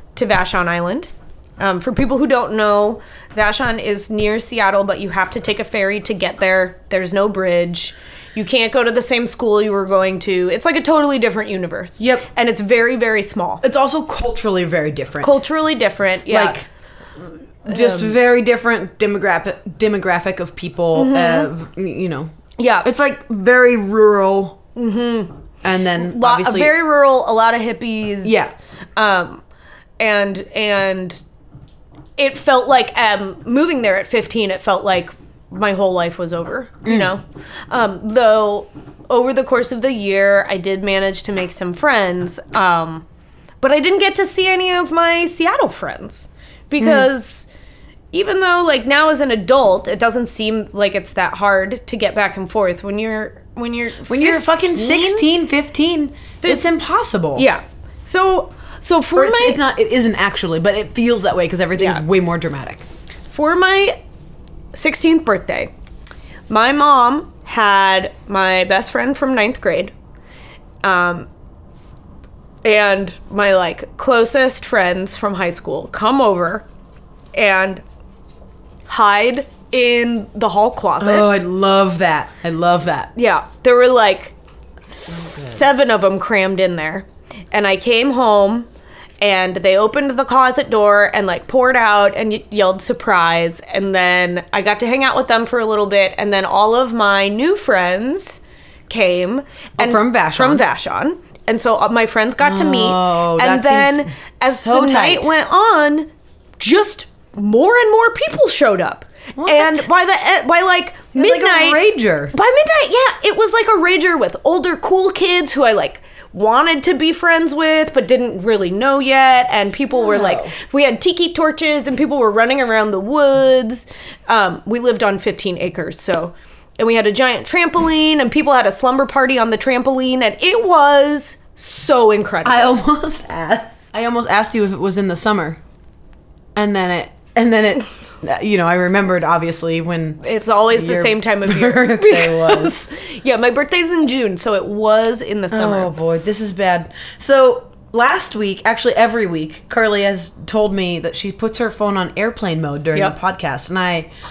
to Vashon Island. Um, for people who don't know, Vashon is near Seattle, but you have to take a ferry to get there. There's no bridge. You can't go to the same school you were going to. It's like a totally different universe. Yep. And it's very, very small. It's also culturally very different. Um, Culturally different. Yeah. Like just very different demographic demographic of people. Uh, v- you know, yeah. it's like very rural. Mm-hmm. And then lot, obviously, very rural, a lot of hippies. Yeah. Um, and and it felt like um, moving there at 15. It felt like my whole life was over. You Mm. know, um, though over the course of the year, I did manage to make some friends. Um, but I didn't get to see any of my Seattle friends because even though like now as an adult it doesn't seem like it's that hard to get back and forth when you're when you're when you're fucking 16, 15, it's There's- impossible. yeah. So so for Or it's, my it's not. It isn't actually, but it feels that way because everything's Yeah. way more dramatic. for my 16th birthday, my mom had my best friend from ninth grade, um, and my like closest friends from high school come over and hide in the hall closet. Oh, I love that. I love that. Yeah, there were like seven of them crammed in there. And I came home and they opened the closet door and like poured out and y- yelled surprise. And then I got to hang out with them for a little bit. And then all of my new friends came and Oh, from Vashon. From Vashon. And so all my friends got to meet. Oh, and that seems then as so the tight. night went on, just more and more people showed up. What? And by the e- by like like a midnight rager. by midnight, yeah, it was like a rager with older, cool kids who I like wanted to be friends with but didn't really know yet. And people were like, we had tiki torches and people were running around the woods. Um, we lived on 15 acres, so. And we had a giant trampoline, and people had a slumber party on the trampoline, and it was so incredible. I almost asked. I almost asked you if it was in the summer, and then it, and then it, you know, I remembered obviously when it's always the Your same time of year. birthday was. Because- Yeah, my birthday's in June, so it was in the summer. Oh boy, this is bad. So last week, actually every week, Carly has told me that she puts her phone on airplane mode during Yep. the podcast, and I,